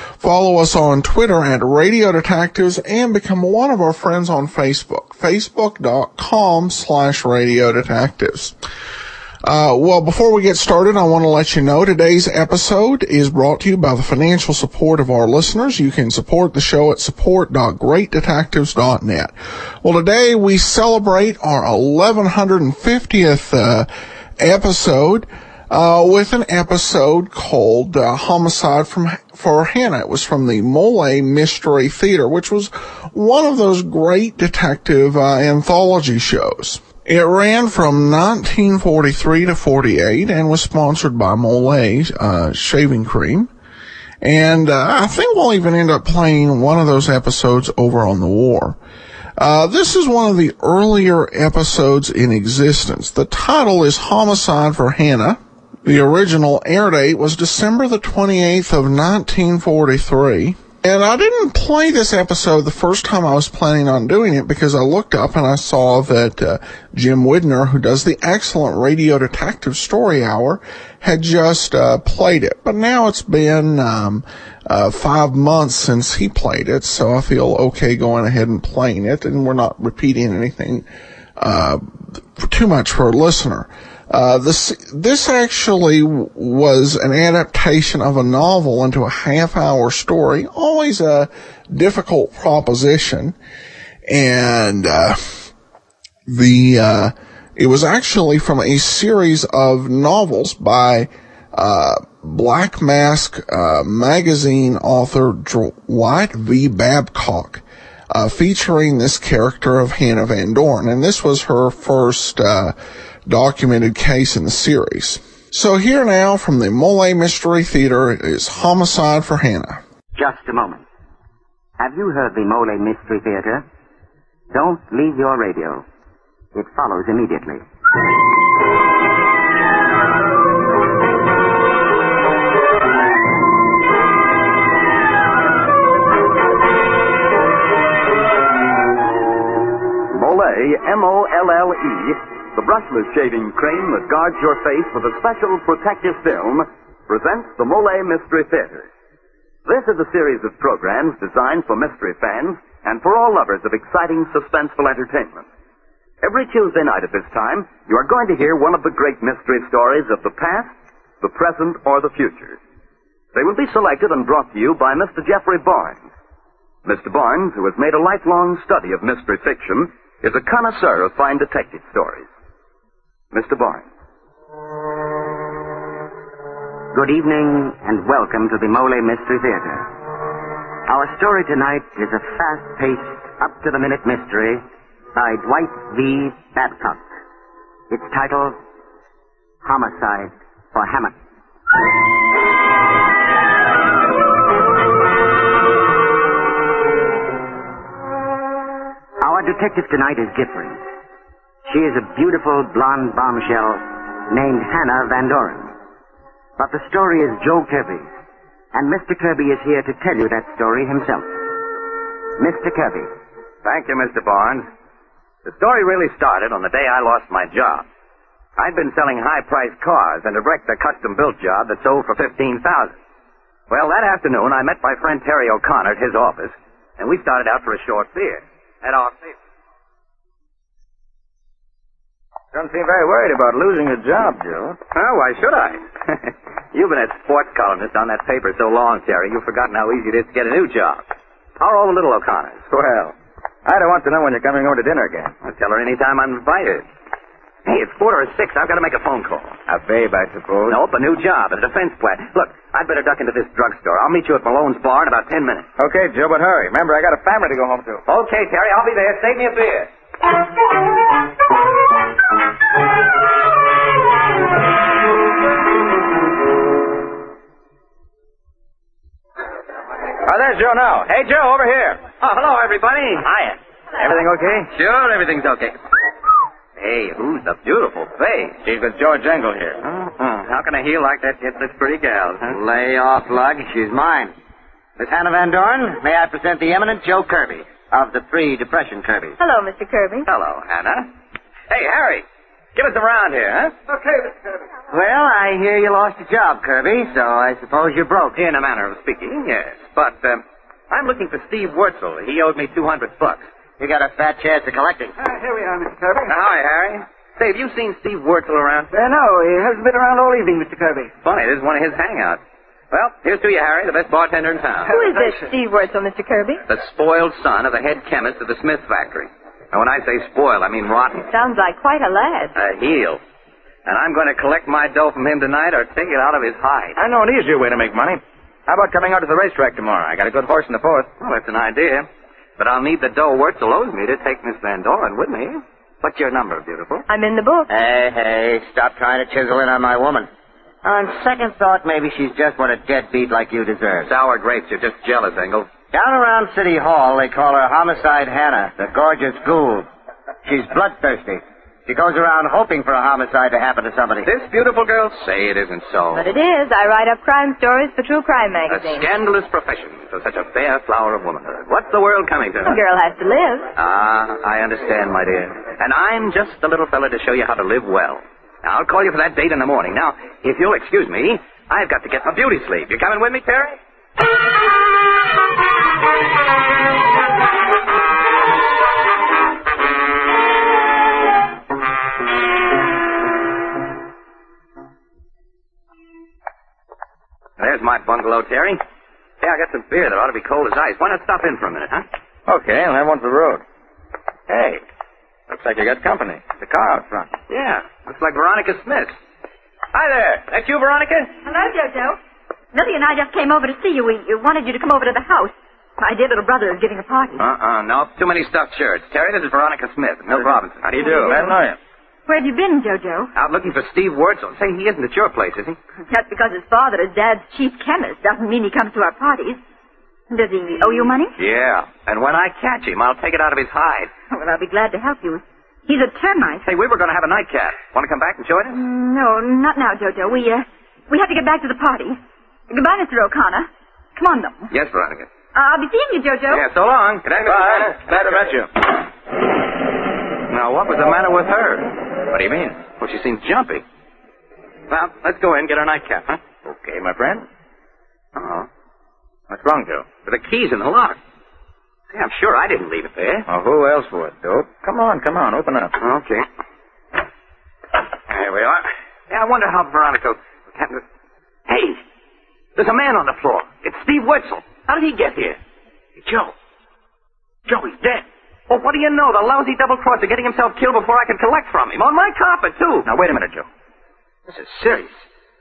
Follow us on Twitter at Radio Detectives and become one of our friends on Facebook, facebook.com slash Radio Detectives. Uh, well, before we get started, I want to let you know today's episode is brought to you by the financial support of our listeners. You can support the show at support.greatdetectives.net. Well, today we celebrate our 1150th uh, episode uh, with an episode called uh, "Homicide from for Hannah." It was from the Mole Mystery Theater, which was one of those great detective uh, anthology shows. It ran from 1943 to 48 and was sponsored by Mole uh, shaving cream. And uh, I think we'll even end up playing one of those episodes over on the war. Uh, this is one of the earlier episodes in existence. The title is Homicide for Hannah. The original air date was December the 28th of 1943. And I didn't play this episode the first time I was planning on doing it because I looked up and I saw that uh, Jim Widner, who does the excellent Radio Detective Story Hour, had just uh, played it. But now it's been um, uh, five months since he played it, so I feel okay going ahead and playing it, and we're not repeating anything uh, too much for a listener. Uh, this this actually w- was an adaptation of a novel into a half hour story. Always a difficult proposition, and uh, the uh, it was actually from a series of novels by uh, Black Mask uh, magazine author Dr- Dwight V. Babcock. uh, featuring this character of Hannah Van Dorn, and this was her first uh, documented case in the series. So here now from the Mole Mystery Theater is Homicide for Hannah. Just a moment. Have you heard the Mole Mystery Theater? Don't leave your radio. It follows immediately. Mole, M-O-L-L-E, E. the brushless shaving cream that guards your face with a special protective film presents the Mole Mystery Theater. This is a series of programs designed for mystery fans and for all lovers of exciting, suspenseful entertainment. Every Tuesday night at this time, you are going to hear one of the great mystery stories of the past, the present, or the future. They will be selected and brought to you by Mr. Jeffrey Barnes. Mr. Barnes, who has made a lifelong study of mystery fiction, is a connoisseur of fine detective stories. Mr. Barnes. Good evening and welcome to the Mole Mystery Theater. Our story tonight is a fast-paced, up-to-the-minute mystery by Dwight V. Babcock. It's titled Homicide for Hammett. Our detective tonight is different. She is a beautiful blonde bombshell named Hannah Van Doren. But the story is Joe Kirby's, and Mr. Kirby is here to tell you that story himself. Mr. Kirby. Thank you, Mr. Barnes. The story really started on the day I lost my job. I'd been selling high-priced cars and had wrecked a custom-built job that sold for 15000 Well, that afternoon, I met my friend Terry O'Connor at his office, and we started out for a short beer at our favorite. Don't seem very worried about losing your job, Joe. Oh, why should I? You've been a sports columnist on that paper so long, Terry, you've forgotten how easy it is to get a new job. How are all the little O'Connors? Well, I don't want to know when you're coming over to dinner again. I tell her any time I'm invited. Hey, it's quarter of six. I've got to make a phone call. A babe, I suppose. Nope, a new job at a defense plant. Look, I'd better duck into this drugstore. I'll meet you at Malone's bar in about ten minutes. Okay, Joe, but hurry. Remember, I got a family to go home to. Okay, Terry, I'll be there. Save me a beer. Oh, there's Joe now. Hey, Joe, over here. Oh, hello, everybody. Hiya. Everything okay? Sure, everything's okay. Hey, who's the beautiful face? She's with George Engel here. Uh-huh. How can a heel like that get this pretty gal? Huh? Lay off, Lug. She's mine. Miss Hannah Van Dorn, may I present the eminent Joe Kirby of the Free Depression Kirby. Hello, Mr. Kirby. Hello, Hannah. Hey, Harry. Give us a round here, huh? Okay, Mr. Kirby. Well, I hear you lost your job, Kirby, so I suppose you're broke. In a manner of speaking, yes. But um, I'm looking for Steve Wurzel. He owed me 200 bucks. You got a fat chance of collecting. Ah, here we are, Mr. Kirby. Now, Uh, hi, Harry. Say, have you seen Steve Wurzel around? Uh, no, he hasn't been around all evening, Mr. Kirby. Funny, this is one of his hangouts. Well, here's to you, Harry, the best bartender in town. Who is this Steve Wurzel, Mr. Kirby? The spoiled son of the head chemist of the Smith factory. And when I say spoiled, I mean rotten. Sounds like quite a lad. A heel. And I'm going to collect my dough from him tonight or take it out of his hide. I know an easier way to make money. How about coming out to the racetrack tomorrow? I got a good horse in the fourth. Well, that's an idea. But I'll need the dough Wurzel owes me to take Miss Van Doren with me. What's your number, beautiful? I'm in the book. Hey, hey, stop trying to chisel in on my woman. On second thought, maybe she's just what a deadbeat like you deserves. Sour grapes, you're just jealous, Engel. Down around City Hall, they call her Homicide Hannah, the gorgeous ghoul. She's bloodthirsty. She goes around hoping for a homicide to happen to somebody. This beautiful girl? Say it isn't so. But it is. I write up crime stories for True Crime A magazine. scandalous profession for such a fair flower of womanhood. What's the world coming to? A girl has to live. Ah, I understand, my dear. And I'm just the little fella to show you how to live well. Now, I'll call you for that date in the morning. Now, if you'll excuse me, I've got to get my beauty sleep. You coming with me, Terry? There's my bungalow, Terry. Hey, I got some beer that ought to be cold as ice. Why not stop in for a minute, huh? Okay, I'll have one for the road. Hey, looks like you got company. The car out front. Yeah, looks like Veronica Smith. Hi there. That's you, Veronica? Hello, Jojo. Lily and I just came over to see you. We uh, wanted you to come over to the house. My dear little brother is giving a party. Uh-uh, no. Too many stuffed shirts. Terry, this is Veronica Smith, Milt Robinson. How do you do? Glad to know you. Where have you been, Jojo? Out looking for Steve Wurzel. Say, he isn't at your place, is he? Just because his father is Dad's chief chemist doesn't mean he comes to our parties. Does he owe you money? Yeah. And when I catch him, I'll take it out of his hide. Well, I'll be glad to help you. He's a termite. Hey, we were going to have a nightcap. Want to come back and join us? No, not now, Jojo. We, uh, we have to get back to the party. Goodbye, Mr. O'Connor. Come on, Milton. Yes, Veronica. Uh, I'll be seeing you, Jojo. Yeah, so long. Good night, Mr. Tanner. Glad to meet you. Now, what was the matter with her? What do you mean? Well, she seems jumpy. Well, let's go in and get our nightcap, huh? Uh-huh. Okay, my friend. Uh-oh. What's wrong, Joe? With the keys in the lock. Say, I'm sure I didn't leave it there. Well, who else would, dope? Come on, come on, open up. Okay. There we are. Yeah, I wonder how Veronica. Hey, there's a man on the floor. It's Steve Wetzel. How did he get here? Hey, Joe. Joe, he's dead. Well, what do you know? The lousy double crosser getting himself killed before I could collect from him. On my carpet, too. Now, wait a minute, Joe. This is serious.